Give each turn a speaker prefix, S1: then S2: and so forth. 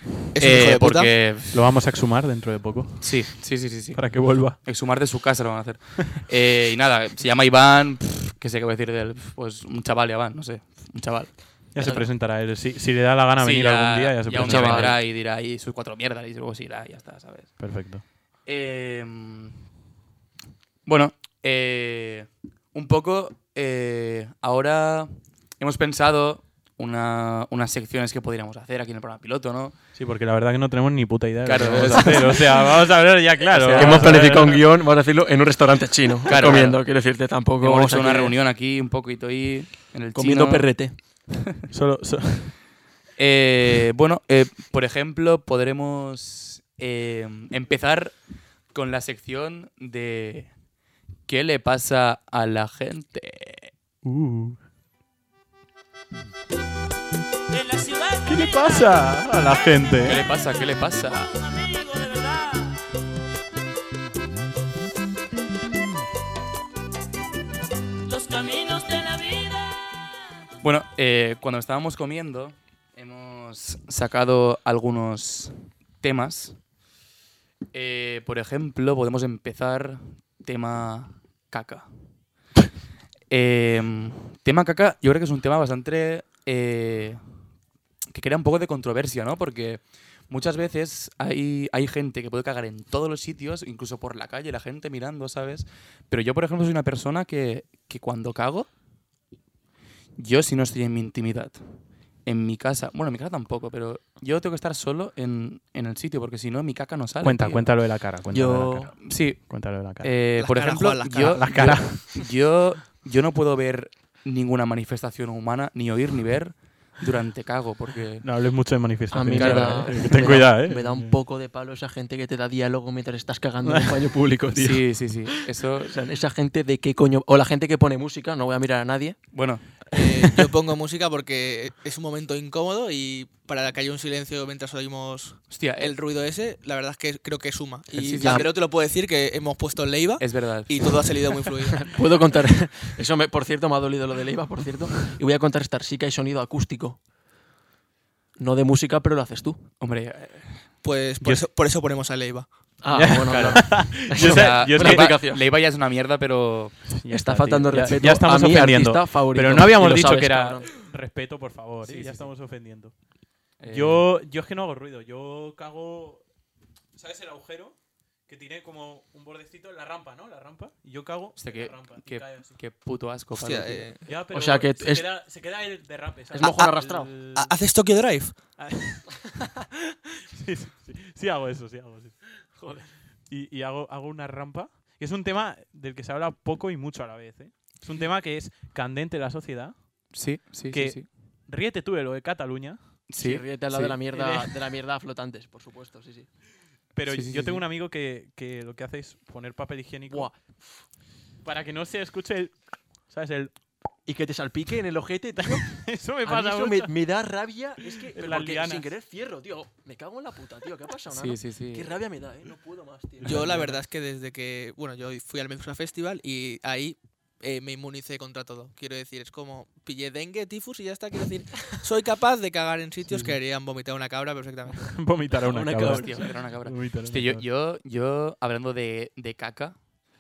S1: Es un
S2: eh,
S1: hijo de puta.
S2: porque
S3: Lo vamos a exhumar dentro de poco
S2: Sí, sí, sí, sí. sí.
S3: para que vuelva.
S2: Exhumar de su casa lo van a hacer. Eh, y nada, se llama Iván, pff, qué sé qué voy a decir de él. Pues un chaval, Iván, no sé. Un chaval.
S3: Ya se
S2: Claro.
S3: presentará él. Si, si le da la gana
S2: Sí,
S3: venir algún día, ya se
S2: un
S3: presentará.
S2: chaval
S3: él.
S2: vendrá y dirá ahí sus cuatro mierdas y luego se irá y ya está, ¿sabes?
S3: Perfecto.
S2: Eh, bueno, eh, un poco. eh, ahora hemos pensado una- unas secciones que podríamos hacer aquí en el programa piloto, ¿no?
S3: Sí, porque la verdad que no tenemos ni puta idea
S2: Claro,
S3: de lo que
S2: es-
S3: vamos a hacer. O sea, vamos a ver ya, claro.
S2: O sea,
S3: vamos
S2: hemos
S3: a ver.
S4: guión, vamos a decirlo, en un restaurante chino.
S2: Claro,
S4: comiendo,
S2: claro.
S4: quiero decirte, tampoco.
S2: Hemos
S4: vamos
S2: hecho una
S4: aquí
S2: reunión aquí, un poquito ahí, en el
S4: Comiendo
S2: chino.
S4: perrete.
S3: Solo, so-
S2: Eh, bueno, eh, por ejemplo, podremos eh, empezar con la sección de ¿Qué le pasa a la gente?
S3: Uh. ¿Qué le pasa a la
S2: ¿Qué
S3: gente?
S2: le pasa? ¿Qué le pasa?
S5: Los caminos de la vida.
S2: Bueno, eh, cuando estábamos comiendo, hemos sacado algunos temas. Eh, por ejemplo, podemos empezar tema caca. Eh, tema caca, yo creo que es un tema bastante... eh, que crea un poco de controversia, ¿no? Porque muchas veces hay, hay gente que puede cagar en todos los sitios, incluso por la calle, la gente mirando, ¿sabes? Pero yo, por ejemplo, soy una persona que, que cuando cago, yo si no estoy en mi intimidad, en mi casa, bueno, en mi casa tampoco, pero yo tengo que estar solo en, en el sitio, porque si no, mi caca no sale.
S3: Cuenta,
S2: tío.
S3: cuéntalo de la cara. Cuéntalo de la
S4: Yo.
S3: cara.
S2: Sí,
S3: Cuéntalo de la cara.
S2: eh,
S1: Las
S2: por
S1: caras,
S2: ejemplo,
S1: Juan, las
S2: yo,
S1: caras,
S3: las caras.
S2: yo, yo no puedo ver ninguna manifestación humana, ni oír ni ver, durante cago, porque...
S3: No hables mucho de
S4: A
S3: manifestaciones.
S4: mí me
S2: Claro,
S4: da,
S3: eh,
S4: Ah, me
S3: Ten
S4: da-
S3: cuidado, eh.
S4: Me da un poco de palo esa gente que te da diálogo mientras estás cagando en un baño público, tío.
S2: Sí, sí, sí. Eso,
S4: O sea, esa gente de qué coño. O la gente que pone música, no voy a mirar a nadie.
S2: bueno,
S1: Eh, yo pongo música porque es un momento incómodo y para que haya un silencio mientras oímos
S2: Hostia,
S1: el
S2: el,
S1: ruido ese, la verdad es que creo que suma. Y
S2: Ejercicio.
S1: Landero te lo puedo decir que hemos puesto Leiva
S2: eh, es verdad.
S1: y todo ha salido muy fluido.
S4: Puedo contar. Eso, me, por cierto, me ha dolido lo de Leiva, por cierto. Y voy a contar Starsica y sonido acústico. No de música, pero lo haces tú.
S2: Hombre,
S1: Pues por,
S3: Yo-
S1: eso, por eso ponemos a Leiva.
S4: Ah, bueno, claro.
S2: eh,
S3: Yo sé- yo es
S2: le
S3: que-
S2: Leiva ya es una mierda, pero
S3: Ya
S4: Está,
S3: está,
S4: faltando
S3: tío. Ya-
S4: respeto.
S3: Ya, estamos
S4: a mi
S3: ofendiendo.
S4: artista favorito.
S3: Pero no habíamos
S4: Y lo
S3: dicho
S4: sabes,
S3: que era
S4: cabrón.
S3: respeto, por favor.
S2: Sí,
S3: ¿eh?
S2: sí,
S3: ya
S2: sí.
S3: estamos ofendiendo.
S2: eh,
S3: Yo, yo es que no hago ruido. Yo cago. ¿Sabes el agujero? Que tiene como un bordecito, la rampa, ¿no? La rampa. Y yo cago
S2: Hostia,
S3: en la
S2: que-
S3: rampa. y
S2: que-
S3: cae así.
S2: qué puto asco.
S1: Hostia,
S2: Pablo, tío.
S1: eh,
S3: Ya, pero
S4: Este O sea que
S3: se,
S4: es-
S3: queda, se queda el derrape. ¿sabes? Ah,
S4: es mejor arrastrado. Ah,
S3: El-
S1: ¿ha- ¿Haces Tokyo Drive?
S3: sí, sí, sí. Sí hago eso, sí hago eso. Joder. Y, y hago, hago una rampa. Y es un tema del que se habla poco y mucho a la vez. ¿eh? Es un tema que es candente en la sociedad.
S2: Sí, sí,
S3: que-
S2: sí. sí.
S3: Ríete tú de lo de Cataluña.
S2: Sí,
S4: Sí, ríete al lado
S2: sí.
S4: de la mierda, de la mierda a flotantes, por supuesto, sí, sí.
S3: Pero
S2: Sí, sí,
S3: yo
S2: sí,
S3: tengo
S2: sí.
S3: un amigo que, que lo que hace es poner papel higiénico
S4: Buah.
S3: para que no se escuche el. ¿Sabes? El.
S4: Y que te salpique en el ojete, tío.
S3: Eso me
S4: A mí
S3: pasa.
S4: eso
S3: mucho.
S4: me, me da rabia. Es que pero
S3: Las
S4: porque
S3: lianas.
S4: sin querer cierro, tío. Me cago en la puta, tío. ¿Qué ha pasado,
S2: Sí,
S4: nano?
S2: sí, sí.
S4: Qué rabia me da, eh. No puedo más, tío.
S1: Yo la verdad es que desde que, bueno, yo fui al Medusa Festival y ahí eh, me inmunicé contra todo. Quiero decir, es como pillé dengue, tifus y ya está. Quiero decir, soy capaz de cagar en sitios que harían vomitar una cabra perfectamente.
S3: Vomitar a una,
S4: Una
S3: cabra.
S2: Hostia, era una cabra.
S3: Vomitar a
S2: Hostia,
S3: una
S2: yo,
S3: cabra.
S2: yo, yo, hablando de, de caca,